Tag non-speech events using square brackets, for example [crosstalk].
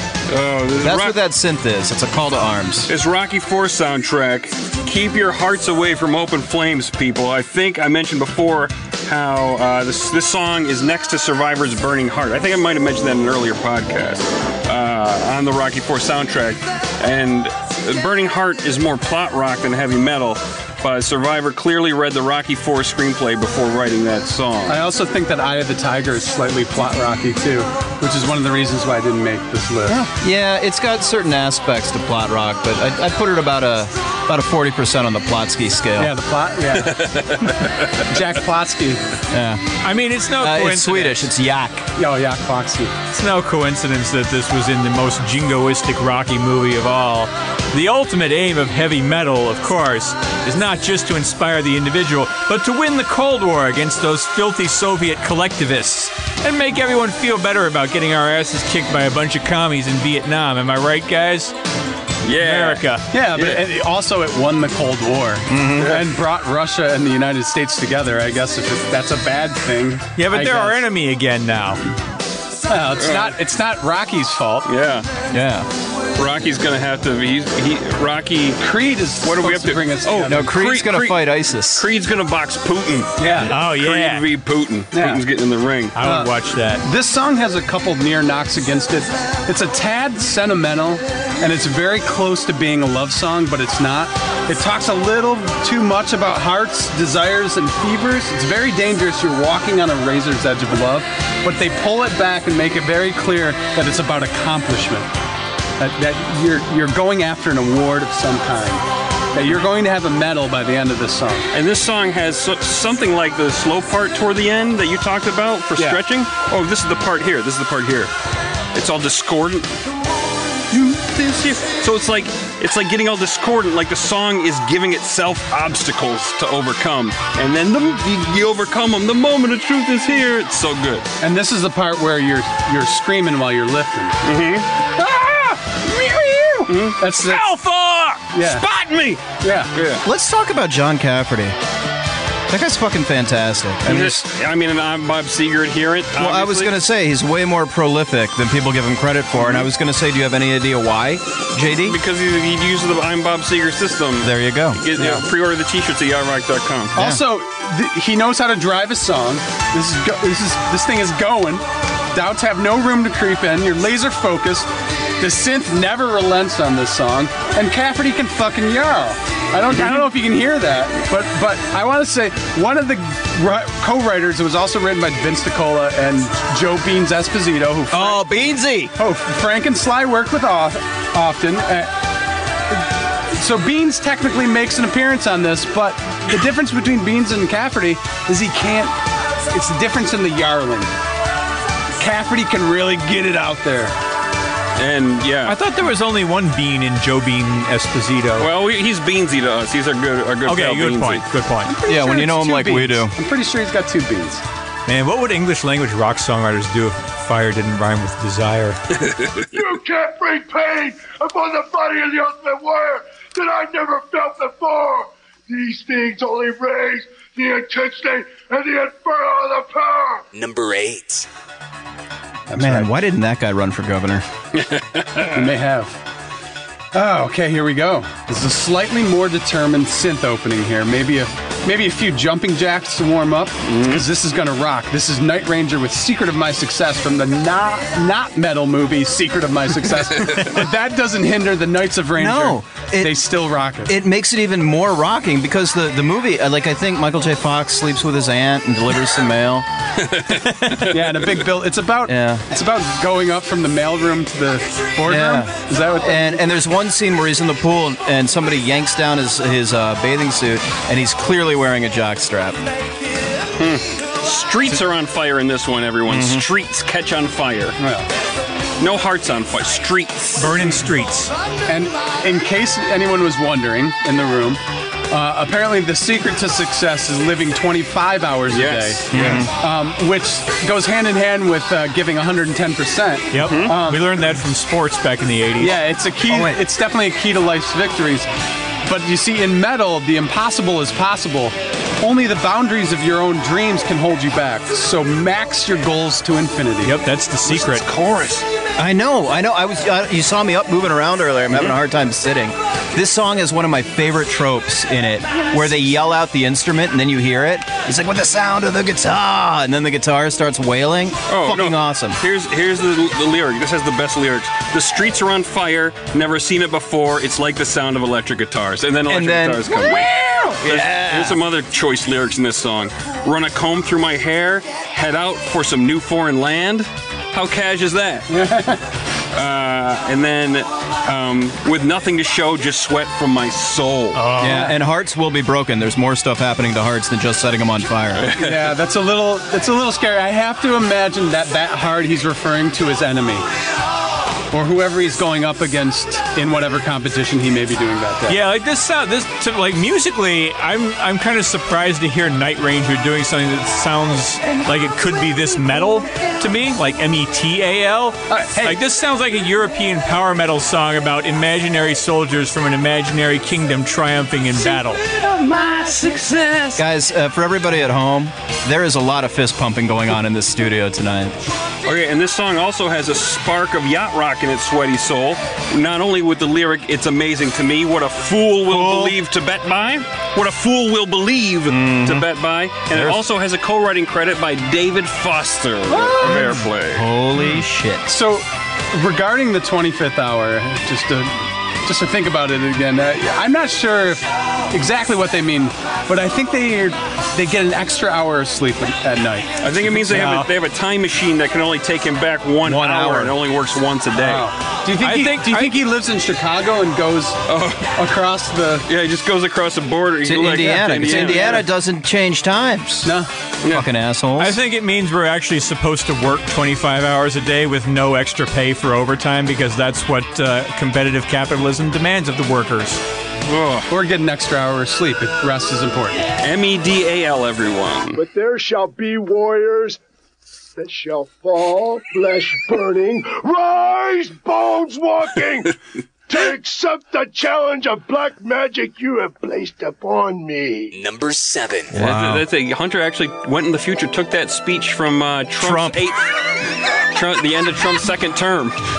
Oh, this is That's rock- what that synth is. It's a call to arms. This Rocky Four soundtrack. Keep your hearts away from open flames, people. I think I mentioned before how uh, this this song is next to Survivor's Burning Heart. I think I might have mentioned that in an earlier podcast uh, on the Rocky Four soundtrack. And Burning Heart is more plot rock than heavy metal. But Survivor clearly read the Rocky Four screenplay before writing that song. I also think that Eye of the Tiger is slightly plot Rocky too, which is one of the reasons why I didn't make this list. Yeah, it's got certain aspects to plot rock, but I, I put it about a about a forty percent on the Plotsky scale. Uh, Yeah, the plot. Yeah, [laughs] Jack Plotsky. I mean, it's no Uh, coincidence. it's Swedish. It's yak. Yo, Jack Plotsky. It's no coincidence that this was in the most jingoistic Rocky movie of all. The ultimate aim of heavy metal, of course, is not just to inspire the individual, but to win the Cold War against those filthy Soviet collectivists and make everyone feel better about getting our asses kicked by a bunch of commies in Vietnam. Am I right, guys? yeah, America. Yeah, but It, also it won the Cold War Mm-hmm. and brought Russia and the United States together. I guess if it, that's a bad thing. Yeah, but I they're our guess. enemy again now. Well, uh, it's not. It's not Rocky's fault. yeah. Yeah. Rocky's gonna have to. He's, he Rocky. Creed is. What are we supposed up to? Bring us Oh, together. No, Creed's Creed- gonna Creed- fight ISIS. Creed's gonna box Putin. Yeah. Oh, yeah. Creed v. Putin. Yeah. Putin's getting in the ring. I Uh, would watch that. This song has a couple near knocks against it. It's a tad sentimental, and it's very close to being a love song, but it's not. It talks a little too much about hearts, desires, and fevers. It's very dangerous. You're walking on a razor's edge of love, but they pull it back and make it very clear that it's about accomplishment. That, that you're you're going after an award of some kind. That you're going to have a medal by the end of this song. And this song has so- something like the slow part toward the end that you talked about for Yeah. stretching. Oh, this is the part here. This is the part here. It's all discordant. You this here. So it's like it's like getting all discordant. Like the song is giving itself obstacles to overcome, and then the, you, you overcome them. The moment of truth is here. It's so good. And this is the part where you're you're screaming while you're lifting. Mhm. That's the Alpha, Yeah. spot me. yeah. Yeah. Let's talk about John Cafferty. That guy's fucking fantastic. I And mean, this, I mean, and I'm Bob Seger adherent. well, I was obviously. gonna say he's way more prolific than people give him credit for, and I was gonna say, do you have any idea why, JD? because he, he used the I'm Bob Seger system. There you go. Get, Yeah. Pre-order the T-shirts at yarrock.com. Also, th- he knows how to drive a song. This is go- this is this thing is going. Doubts have no room to creep in. You're laser focused. The synth never relents on this song, and Cafferty can fucking yarl. I don't I don't know if you can hear that, but but I want to say one of the ri- co-writers it was also written by Vince DiCola and Joe Beans Esposito, who Oh, Beansy! Oh, Frank and Sly work with off, often. uh, so Beans technically makes an appearance on this, but the difference between Beans and Cafferty is he can't. It's the difference in the yarling. Cafferty can really get it out there. And yeah. I thought there was only one Bean in Joe Bean Esposito. well, we, he's Beansy to us. He's our good, our good okay, pal good Beansy. point. Good point. Pretty Yeah, when you it's know 'em two like we beats. do. I'm pretty sure he's got two beats. Man, what would English language rock songwriters do if fire didn't rhyme with desire? You can't bring pain upon the body of the ultimate warrior that I've never felt before. These things only raise the intensity and the inferno of the power. Number eight. Uh, Man, why didn't that guy run for governor? We may have. Oh, okay, here we go. This is a slightly more determined synth opening here. Maybe a maybe a few jumping jacks to warm up, because this is gonna rock. This is Night Ranger with "Secret of My Success" from the not not metal movie "Secret of My Success." but that doesn't hinder the Knights of Ranger. No, it- they still rock it. It makes it even more rocking because the, the movie, uh, like I think Michael J. Fox sleeps with his aunt and delivers some mail. yeah, and a big bill. It's about Yeah. it's about going up from the mailroom to the boardroom. Yeah. Is that what? And and there's one scene where he's in the pool and somebody yanks down his his uh, bathing suit and he's clearly wearing a jockstrap. Streets are on fire in this one, everyone. Mm-hmm. Streets catch on fire. Well. No hearts on fire. Streets. Burning streets. And in case anyone was wondering in the room, uh, apparently the secret to success is living 25 hours Yes. a day, Mm-hmm. um, which goes hand in hand with uh, giving 110%. Yep. Uh. we learned that from sports back in the 80s. Yeah, it's a key. Oh, wait. it's definitely a key to life's victories. But you see, in metal, the impossible is possible. Only the boundaries of your own dreams can hold you back. So max your goals to infinity. Yep, that's the secret. Chorus. I know, I know. I was I, you saw me up moving around earlier. I'm having a hard time sitting. This song is one of my favorite tropes in it, where they yell out the instrument and then you hear it. It's like with the sound of the guitar, and then the guitar starts wailing. fucking Oh, no. awesome. Here's here's the, the lyric. This has the best lyrics. The streets are on fire. Never seen it before. It's like the sound of electric guitars. And then electric And then- guitars come. There's, there's some other choice lyrics in this song. Run a comb through my hair. Head out for some new foreign land. How cash is [laughs] that? uh, and then, um, with nothing to show, just sweat from my soul. Yeah, and hearts will be broken. There's more stuff happening to hearts than just setting them on fire. Yeah, that's a little. It's a little scary. I have to imagine that that hard he's referring to his enemy, or whoever he's going up against in whatever competition he may be doing that day. Yeah, like this sound, this to, like musically, I'm I'm kind of surprised to hear Night Ranger doing something that sounds like it could be this metal to me, like M E T A L. hey. Like this sounds like a European power metal song about imaginary soldiers from an imaginary kingdom triumphing in battle. Guys, uh, for everybody at home, there is a lot of fist pumping going on in this studio tonight. Okay, and this song also has a spark of yacht rock in its sweaty soul. Not only with the lyric, it's amazing to me, what a fool will believe to bet by, what a fool will believe to bet by, and it also has a co writing credit by David Foster of Airplay. Holy shit. So, regarding the 25th hour, just to just to think about it again, uh, I'm not sure if exactly what they mean, but I think they they get an extra hour of sleep at night. I think it means they have, a, they have a time machine that can only take him back one, One hour. and only works once a day. Do you think, I he, think- do you I- think he lives in Chicago and goes Oh. across the? Yeah, he just goes across the border. To Indiana. Because Indiana doesn't change times. No. Fucking assholes. I think it means we're actually supposed to work 25 hours a day with no extra pay for overtime because that's what uh, competitive capitalism demands of the workers. Or get an extra hour of sleep. If rest is important. M E D A L, everyone. But there shall be warriors that shall fall, flesh burning, rise, bones walking, to accept the challenge of black magic you have placed upon me. Number seven. That's, that's a, Hunter actually went in the future, took that speech from uh, Trump's Trump. Eighth, Trump, the end of Trump's second term.